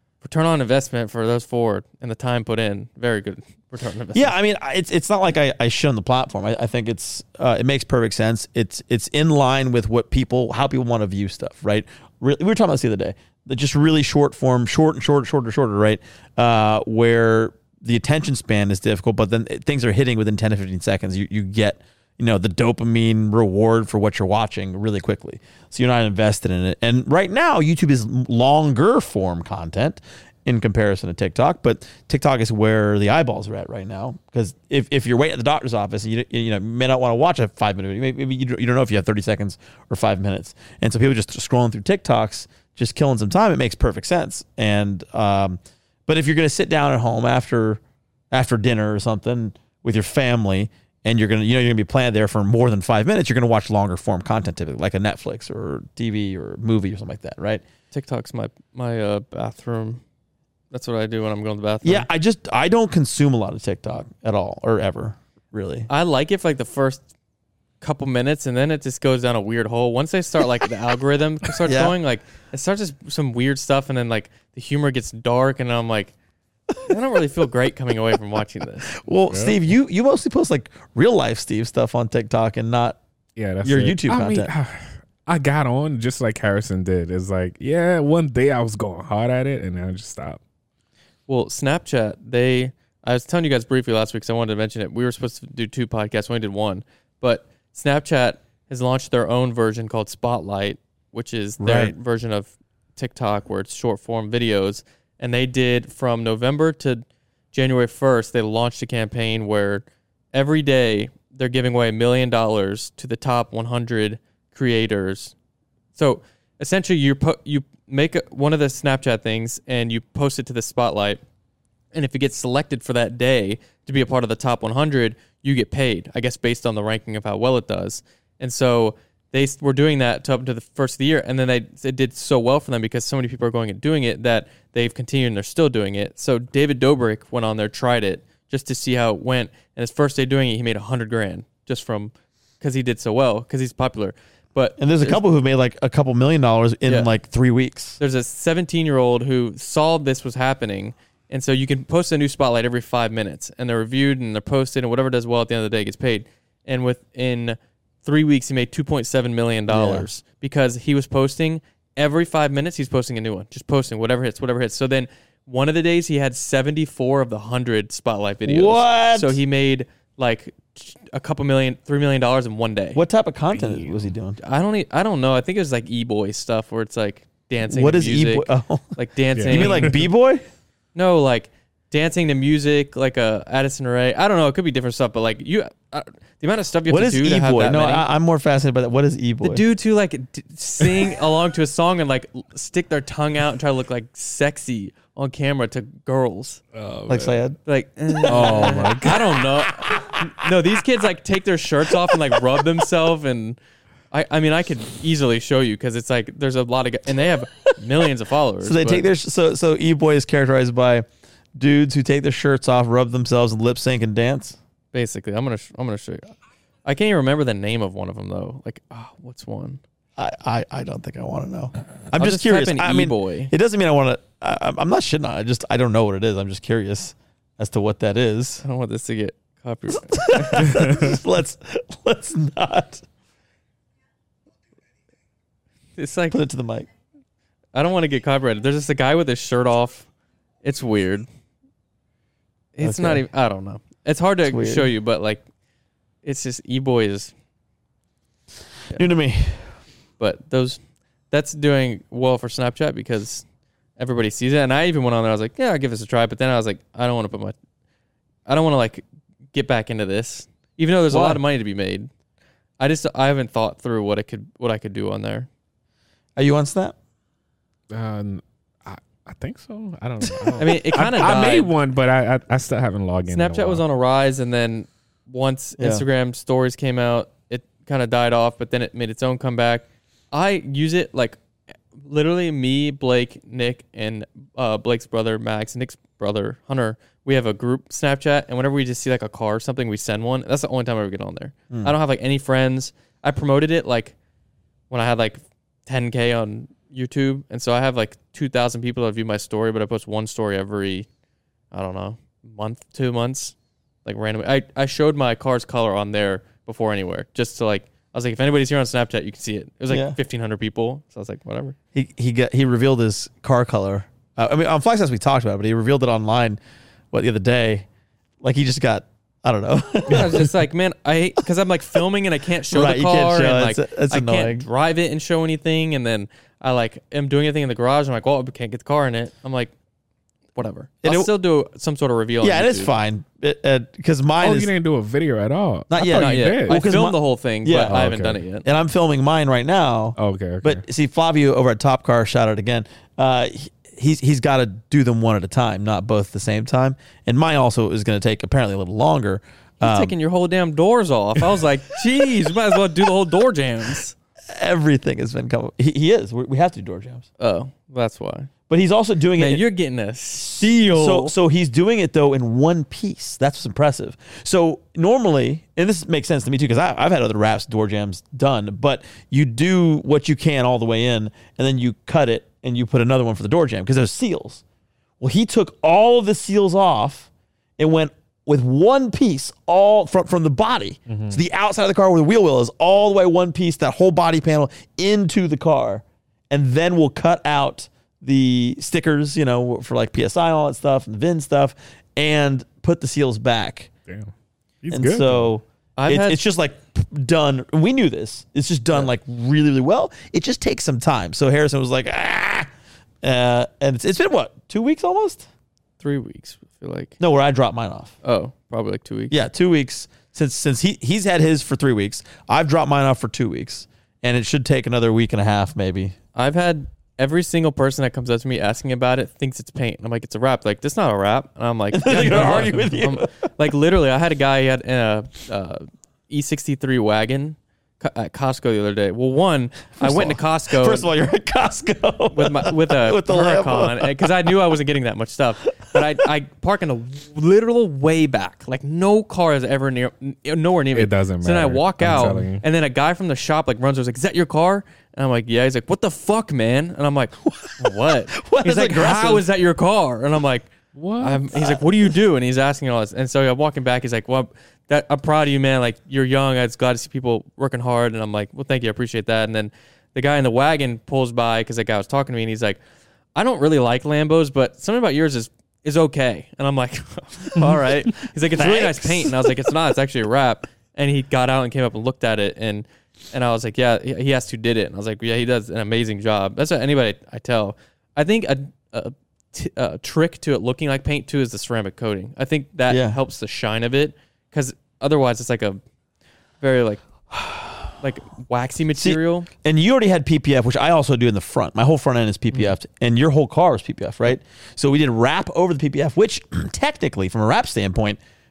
return on investment for those four and the time put in, very good return on investment. Yeah, I mean, I- it's it's not like I, I shun the platform. I, I think it's uh, it makes perfect sense. It's it's in line with what people how people want to view stuff, right? Re- we were talking about this the other day. The just really short form, short and shorter, shorter, shorter, right? Uh, where the attention span is difficult, but then it- things are hitting within ten to fifteen seconds. You you get you know the dopamine reward for what you're watching really quickly, so you're not invested in it. And right now, YouTube is longer form content, in comparison to TikTok, but TikTok is where the eyeballs are at right now. Because if, if you're waiting at the doctor's office, and you you know you may not want to watch a five minute video. Maybe maybe you, don't- you don't know if you have 30 seconds or five minutes, and so people just scrolling through TikToks, just killing some time. It makes perfect sense. And um, but if you're gonna sit down at home after after dinner or something with your family and you're gonna you know you're gonna be planted there for more than five minutes, you're gonna watch longer form content typically, like a Netflix or TV or movie or something like that, right? TikTok's my my uh, bathroom. That's what I do when I'm going to the bathroom. Yeah, I just I don't consume a lot of TikTok at all or ever really. I like it for like the first couple minutes, and then it just goes down a weird hole. Once they start like the algorithm starts Yeah. going, like it starts just some weird stuff, and then like the humor gets dark, and I'm like, I don't really feel great coming away from watching this. Well, Steve, you you mostly post like real life Steve stuff on TikTok and not Yeah, that's Your it. YouTube I mean, content. I got on just like Harrison did. It's like, yeah, one day I was going hard at it, and then I just stopped. Well, Snapchat, they I was telling you guys briefly last week because I wanted to mention it. We were supposed to do two podcasts, we only did one. But Snapchat has launched their own version called Spotlight, which is their Right. version of TikTok where it's short form videos. And they did from November to January 1st, they launched a campaign where every day they're giving away a million dollars to the top 100 creators so essentially, you po- you make a, one of the Snapchat things and you post it to the spotlight, and if it gets selected for that day to be a part of the top 100, you get paid. I guess based on the ranking of how well it does. And so they s- were doing that to up to the first of the year, and then they it did so well for them because so many people are going and doing it that they've continued and they're still doing it. So David Dobrik went on there, tried it just to see how it went, and his first day doing it, he made a hundred grand just from because he did so well because he's popular. But and there's a couple who made like a couple million dollars in Yeah. like three weeks. there's a 17 year old who saw this was happening and so you can post a new spotlight every five minutes and they're reviewed and they're posted and whatever does well at the end of the day gets paid and within three weeks he made 2.7 million dollars because he was posting every five minutes he's posting a new one just posting whatever hits whatever hits so then one of the days he had 74 of the 100 spotlight videos What? so he made like a couple million three million dollars in one day What type of content was he doing? i don't e- i don't know i think it was like e-boy stuff where it's like dancing What to is music e oh. like dancing. You mean like B boy? no, like dancing to music, like a Addison Ray. I don't know. It could be different stuff, but like you, uh, the amount of stuff you have What to is do to e have boy? that No, many. I, I'm more fascinated by that. What is e boy? the dude to like d- sing along to a song and like l- stick their tongue out and try to look like sexy on camera to girls. Oh, man. like Syed. Like, eh. Oh my god. I don't know. No, these kids like take their shirts off and like rub themselves and. I, I mean I could easily show you because it's like there's a lot of gu- and they have millions of followers. So they but- take their sh- so so e boy is characterized by dudes who take their shirts off, rub themselves, and lip sync and dance. basically. I'm gonna sh- I'm gonna show you. I can't even remember the name of one of them though. Like oh, what's one? I, I, I don't think I want to know. I'm I'll just, just type curious. in I mean, e-boy. it doesn't mean I want to. I'm not shitting on. it. I just I don't know what it is. I'm just curious as to what that is. I don't want this to get copyright. let's let's not it's like put it to the mic. I don't want to get copyrighted. There's just a guy with his shirt off. It's weird. It's Okay. not even. I don't know. It's hard to It's weird. show you, but like, it's just e boy is. New to me. But those, that's doing well for Snapchat because everybody sees it. And I even went on there. I was like, yeah, I'll give this a try. But then I was like, I don't want to put my, I don't want to like get back into this, even though there's a Why? lot of money to be made. I just I haven't thought through what I could what I could do on there. Are you on Snap? Um, I, I think so. I don't know. I, don't- I mean, it kind of I, I made one, but I, I I still haven't logged in. in. a Snapchat was while. on a rise, and then once Yeah. Instagram stories came out, it kind of died off, but then it made its own comeback. I use it like literally me, Blake, Nick, and uh, Blake's brother, Max, Nick's brother, Hunter. We have a group Snapchat, and whenever we just see like a car or something, we send one. That's the only time I ever get on there. Hmm. I don't have like any friends. I promoted it like when I had like 10K on YouTube. And so I have like 2,000 people that view my story, but I post one story every, I don't know, month, two months like randomly. I, I showed my car's color on there before anywhere, just to like I was like, if anybody's here on Snapchat, you can see it. It was like Yeah. fifteen hundred people, so I was like, whatever. He he got he revealed his car color. Uh, I mean, on Flaxhouse we talked about, it, but he revealed it online. What the other day? Like he just got. I don't know. I was just like, man, I because I'm like filming and I can't show Right, the you can't car show and it. like It's- it's I annoying. can't drive it and show anything, and then I like am doing anything in the garage. I'm like, well, I can't get the car in it. I'm like, whatever. And I'll it- still do some sort of reveal. on yeah, it is YouTube. fine. Because mine Oh, you is, didn't do a video at all. Not I yet, thought not you Yeah, did. I 'cause filmed my- the whole thing, Yeah. but Oh, I haven't okay. done it yet. and I'm filming mine right now. Oh, okay, okay. But see, Flavio over at Top Car, shout out again. Uh, he- he's he's got to do them one at a time, not both at the same time. And mine also is going to take apparently a little longer. You're Um, taking your whole damn doors off. I was like, geez, might as well do the whole door jams. everything has been coming. He, he is. We we have to do door jams, Oh, that's why. but he's also doing Man, it. you're getting a seal. so so he's doing it though in one piece. That's what's impressive. So normally, and this makes sense to me too because I've had other raps door jams done, but you do what you can all the way in, and then you cut it and you put another one for the door jam because there's seals. Well, he took all of the seals off and went with one piece all from from the body. So the outside of the car where the wheel well is all the way one piece, that whole body panel into the car, and then we'll cut out the stickers, you know, for like PSI, all that stuff, and VIN stuff, and put the seals back. Damn, he's and good. so I've it- had- it's just like done. We knew this. It's just done like really, really well. It just takes some time. So Harrison was like, ah. Uh, and it's, it's been what two weeks almost? three weeks. I feel like. No, where I dropped mine off. Oh, probably like two weeks. Yeah, two weeks since since he he's had his for three weeks. I've dropped mine off for two weeks, and it should take another week and a half maybe. I've had every single person that comes up to me asking about it thinks it's paint. And I'm like, it's a wrap. Like, that's not a wrap. And I'm like, They're "Yeah, gonna no, argue with you. I'm- like, literally, I had a guy, he had an uh, E63 wagon co- at Costco the other day. Well, one, I went to Costco. First of all, you're at Costco with my with a With the Huracan because I knew I wasn't getting that much stuff. But I I park in the literal way back, like no car is ever near, n- nowhere near me. It doesn't So then I matter. walk I'm out, telling you. and then a guy from the shop like runs. over, like, "Is that your car?" And I'm like, "Yeah." He's like, "What the fuck, man?" And I'm like, "What?" What he's is like, aggressive? "How is that your car?" And I'm like. What? I'm, he's like, what do you do? And he's asking all this. And so I'm walking back. He's like, well, that I'm proud of you, man. Like you're young. I'm glad to see people working hard. And I'm like, well, thank you. I appreciate that. And then the guy in the wagon pulls by because that guy was talking to me, and he's like, I don't really like Lambos, but something about yours is is okay. And I'm like, all right. He's like, it's really nice paint. And I was like, it's not. It's actually a wrap. And he got out and came up and looked at it and. And I was like, yeah, he he asked who did it. And I was like, yeah, he does an amazing job. That's what anybody I tell. I think a, a t- uh, trick to it looking like paint too is the ceramic coating. I think that Yeah. helps the shine of it because otherwise it's like a very like like waxy material. and you already had PPF, which I also do in the front. My whole front end is PPF, 'd, and your whole car was PPF, right? So we did wrap over the PPF, which technically, from a wrap standpoint,